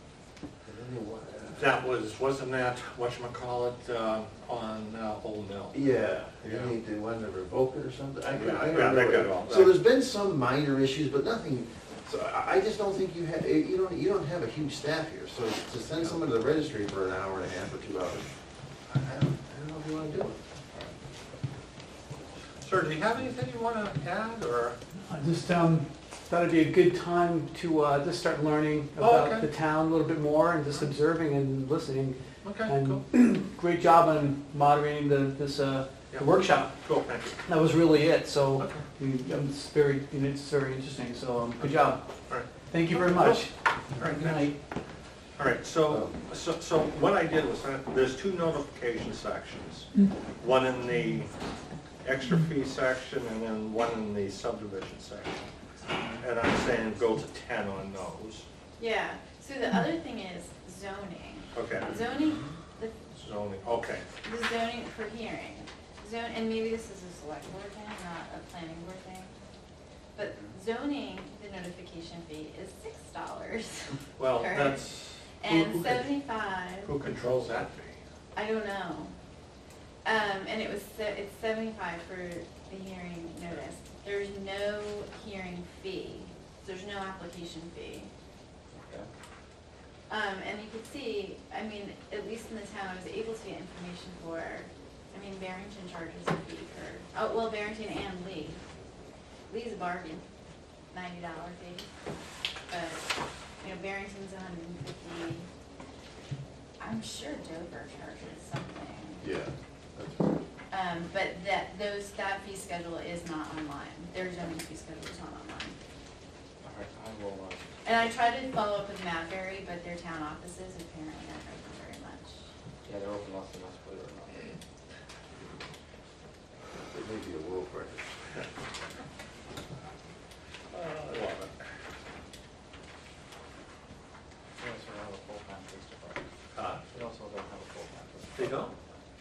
I don't know why. That was, wasn't that, whatchamacallit, uh, on uh, Old Mill? Yeah, and Yeah. then they, they wanted to revoke it or something, I, I Yeah, don't yeah, know. that got all- So there's been some minor issues, but nothing, so I, I just don't think you had, eh, you don't, you don't have a huge staff here, so to send someone to the registry for an hour and a half or two hours, I I don't, I don't know if you wanna do it. Sir, do you have anything you wanna add, or? I Just um, thought it'd be a good time to uh, just start learning Oh, about okay. the town a little bit more and just observing and listening. Okay, cool, And great job on moderating the, this uh, the Yeah. workshop. cool, thank you. That was really it, so Okay. we- um, it's very, you know, it's very interesting, so um, good job. All right. Thank you very Cool. much. All right, Good thank night. All right, so, so, so what I did was, I- there's two notification sections. One in the extra fee section and then one in the subdivision section. And I'm saying go to ten on those. Yeah, so the other thing is zoning. Okay, Zoning, the zoning, okay, the zoning for hearing, zone, and maybe this is a select board thing, not a planning board thing. But zoning, the notification fee is six dollars well, Alright. that's, who, and who con- seventy-five, who controls that fee? I don't know. Um, and it was, se- it's seventy-five for the hearing notice. There's no hearing fee, there's no application fee. Um, and you could see, I mean, at least in the town, I was able to get information for, I mean, Barrington charges a fee for, oh, well, Barrington and Lee. Lee's a bargain, ninety dollar fee, but, you know, Barrington's a hundred and fifty. I'm sure Dover charges something, Yeah. that's- um, but that, those, that fee schedule is not online, their zoning fee schedule is not online. All right, I will, uh, And I tried to follow up with Matberry, but their town offices apparently aren't open very much. Yeah, they're open less than us, believe it or not. It may be a world record. I love it. They also don't have a full-time police department. Uh, They also don't have a full-time police They department. don't?